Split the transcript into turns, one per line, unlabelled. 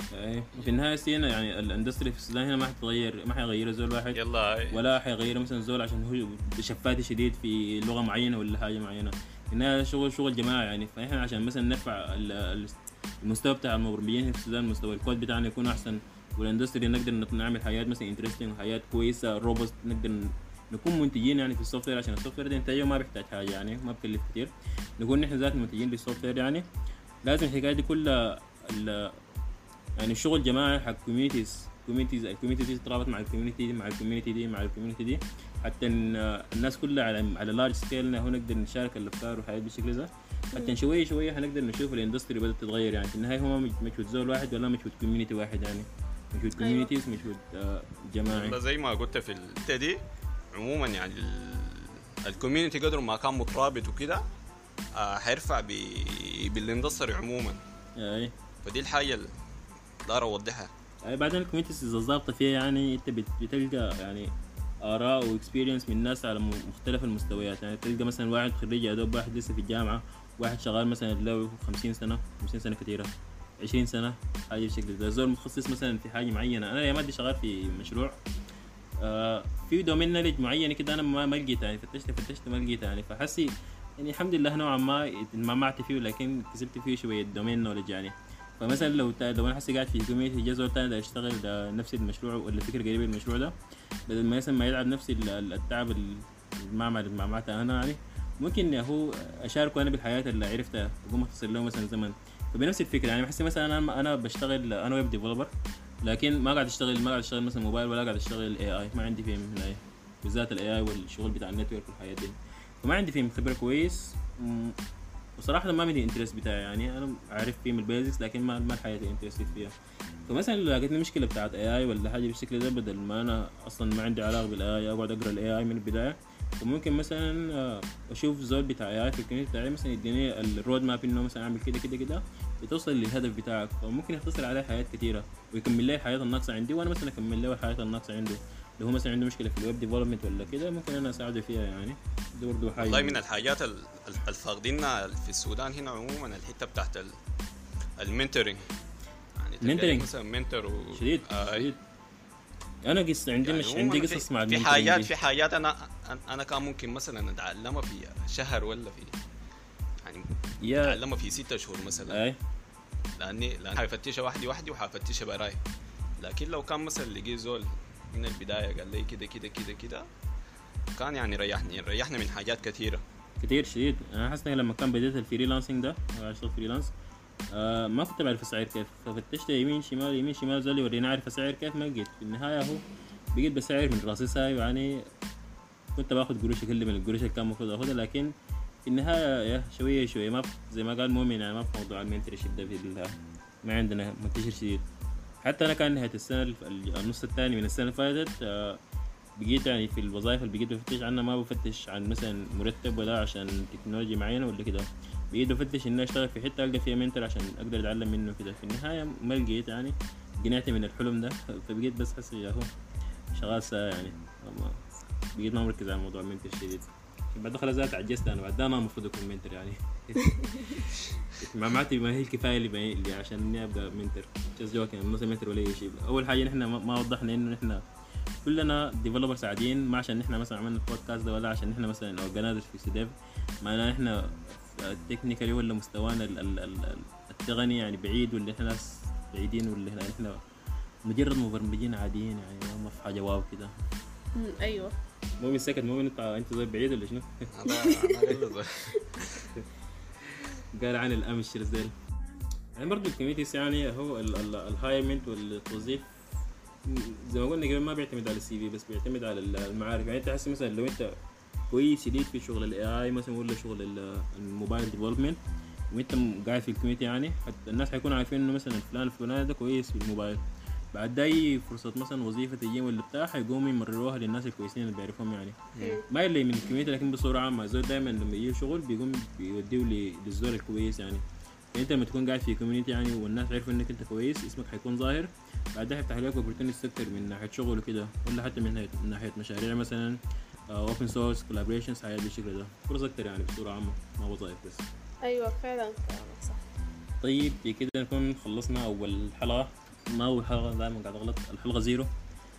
اي في النهاية سينا يعني الاندستري في السودان هنا ما حتتغير ما حيغير زول واحد.
يلا.
ولا حيغير مثلا زول عشان هو شفاتي شديد في لغة معينة ولا حاجة معينة. انها شغل شغل جماعي يعني. فإحنا عشان مثلا نرفع ال- ال- المستوى بتاع المبرمجين في السودان مستوى الكود بتاعنا يكون أحسن. والاندستري نقدر نعمل حاجات مثلا انترستنج وحاجات كويسة روبوست نقدر نكون منتجين يعني في السوفت وير عشان السوفت وير ده انتاجه ما بيحتاج حاجة يعني ما بكلف كتير. نكون نحن ذات منتجين للسوفت وير يعني. لازم الحكاية دي كلها يعني الشغل جماعي حق كوميونيتيز كوميونيتيز الكوميونيتي دي تترابط مع الكوميونيتي دي مع الكوميونيتي دي مع الكوميونيتي دي. حتى الناس كلها على على لارج سكيل هو نقدر نشارك الأفكار وحاجات بالشكل ده. حتى شوية شوية حنقدر نشوف الاندستري بدأت تتغير يعني. في النهاية هو مش مجهود زول واحد ولا مجهود كوميونيتي واحد يعني. مجهود كوميونيتيز مجهود آه، جماعي.
زي ما قلت في الحته دي عموما يعني الكوميونتي قدر ما كان مترابط وكده آه حيرفع ب- بالإندستري عموما.
أي.
فدي الحاجة اللي دار أوضحها.
يعني بعدين الكوميونيتيز إذا ظابطة فيها يعني أنت بت- بتلقى يعني آراء واكسبيرينس من ناس على مختلف المستويات. يعني تلقى مثلا واحد خريج يا دوب واحد لسه في الجامعة واحد شغال مثلا له 50 سنة 50 سنة كثيره 20 سنة حاجة بالشكل ده. زول متخصص مثلا في حاجة معينة. أنا يا مادي شغال في مشروع آه في دومين نولج معينه كده أنا ما لقيتها يعني فتشت فتشت ما لقيتها يعني. فحسي يعني الحمد لله نوعا ما اتمعت فيه لكن كسبت فيه شوية دومين نولج يعني. فمثلا لو لو أنا حسي قاعد في كوميونتي زول تاني ده يشتغل ده نفس المشروع ولا فكرة قريبة المشروع ده بدل ما مثلا ما يلعب نفس ال- ال- التعب ال- المعمل اللي معمعته أنا يعني ممكن هو أشاركه أنا بالحياة اللي عرفتها اقوم أختصر له مثلا زمن. فبنفس الفكرة يعني بحس مثلا أنا أنا بشتغل أنا ويب ديفلوبر لكن ما قاعد اشتغل ما قاعد أشتغل مثلا موبايل ولا قاعد أشتغل اي اي ما عندي فيه من هاي بالذات الاي اي والشغل بتاع النتورك والحياة دي. فما عندي فيه خبرة كويس. وصراحة ما من الانترست بتاعي يعني. أنا عارف فيه البيزكس لكن ما ما الحياة اللي انترستد فيها. فمثلا لو لقيتني مشكلة بتاعت اي اي ولا حاجة بالشكل ده بدل ما أنا أصلا ما عندي علاقة بالاي اي أقعد أقرأ الاي اي من البداية. فممكن مثلا آه، أشوف زول بتاع اي اي في الكوميونتي بتاعي مثلا يديني الرود ماب إنه مثلا أعمل كده كده كده. بتوصل للهدف بتاعك فممكن يختصر عليه حياه كثيره ويكمل لي الحياة الناقصه عندي وأنا مثلا أكمل له الحياة الناقصه عنده لو هو مثلا عنده مشكلة في الويب ديفلوبمنت ولا كده ممكن أنا أساعده فيها يعني. ده برضه حاجة.
والله من الحاجات ال- ال- الفاقدينها في السودان هنا عموما الحتة بتاعت ال- المنتورنج يعني تلقى
المنتورنج.
مثلا منتور و...
شديد
آه.
شديد. أنا قص عندي
يعني
مش عندي قصص مع
في حاجات
دي.
في حاجات أنا أنا كان ممكن مثلا أتعلمها في شهر ولا في يعني
يا
أتعلمها في ستة شهور مثلا.
أي.
لاني لأن حيفتشها وحدي وحدي وحفتشها براي. لكن لو كان مثلا لقيت زول من البداية قال لي كده كده كده كده كان يعني ريحني ريحنا من حاجات كثيرة.
كتير شديد. أنا حاسس لما كان بديت الفريلانسنج ده أنا أشتغل فريلانس آه ما كنت بعرف أسعر كيف. ففتشت يمين شمال يمين شمال زول يوريني أعرف أسعر كيف ما لقيت. في النهاية هو بقيت بسعر من راسي ساي يعني كنت باخذ قروش أقل من القروش اللي كان المفروض اخذها لكن النهايه شوية شوية ما زي ما قال مؤمن يعني ما في موضوع المنتور شيب ده في ما عندنا منتشر شديد. حتى أنا كان نهاية السنة النص الثاني من السنة اللي فاتت آه بقيت يعني في الوظائف اللي بقيت بفتش عنها ما بفتش عن مثلا مرتب ولا عشان تكنولوجيا معينة ولا كده. بقيت بفتش إني أشتغل في حتة ألقى فيها منتور عشان أقدر أتعلم منه كده. في النهاية ما لقيت يعني قنعت من الحلم ده فبقيت بس حس يا هو شغال يعني. بقيت ما مركز على موضوع المنتور شديد بعد خلاص عجزت أنا بعد ده ما المفروض اكون منتور يعني. معلوماتي ما هي الكفاية اللي, بي... اللي عشان إني أبدأ منتور جست جوكينج ما منتور ولا أي شيء. أول حاجة نحن ما وضحنا إنه نحن كلنا ديفلوبرز عاديين ما عشان نحن مثلا عملنا البودكاست ده ولا عشان نحن مثلا اورجنايزر في سيديف معناه نحن تكنيكالي ولا مستوانا ال- ال- ال- التقني يعني بعيد ولا إحنا ناس بعيدين ولا إحنا مجرد مبرمجين عاديين يعني ما في حاجة واو كده.
أيوه.
مؤمن سكت مؤمن انت انت زي بعيد ولا شنو؟ قال عن الامش رزيل يعني برضه الكوميتيز يعني هو الهايمنت والتوظيف. زي ما قلنا قبل ما بيعتمد على السي في بس بيعتمد على ال- المعارف يعني انت تحس مثلا لو انت كويس شديد في شغل الاي اي مثلا ولا شغل ال- الموبايل ديفلوبمنت وانت قاعد في الكوميتي يعني حتى الناس حيكونوا عارفين إنه مثلا فلان الفلاني ده كويس في الموبايل. بعد ده اي فرصة مثلا وظيفة تجيهم ولا بتاع حيقوموا يمرروها للناس الكويسين اللي بيعرفوهم يعني. ما اللي من الكوميونتي لكن بصورة عامة الزول دائما لما يجي شغل بيقوم بيوديه للزول الكويس يعني. فانت لما تكون قاعد في كوميونتي يعني والناس عارفة انك انت كويس اسمك حيكون ظاهر بعدها يفتح لك opportunities أكتر من ناحية شغل وكده ولا حتى من ناحية من ناحية مشاريع مثلا اوبن سورس كولابريشنز حاجات بالشكل ده. فرص أكتر يعني بصورة عامة ما وظائف بس.
أيوه فعلا كلامك صح.
طيب بكده نكون خلصنا أول حلقة. ما اول حلقه دائما قاعد اغلط الحلقة زيرو.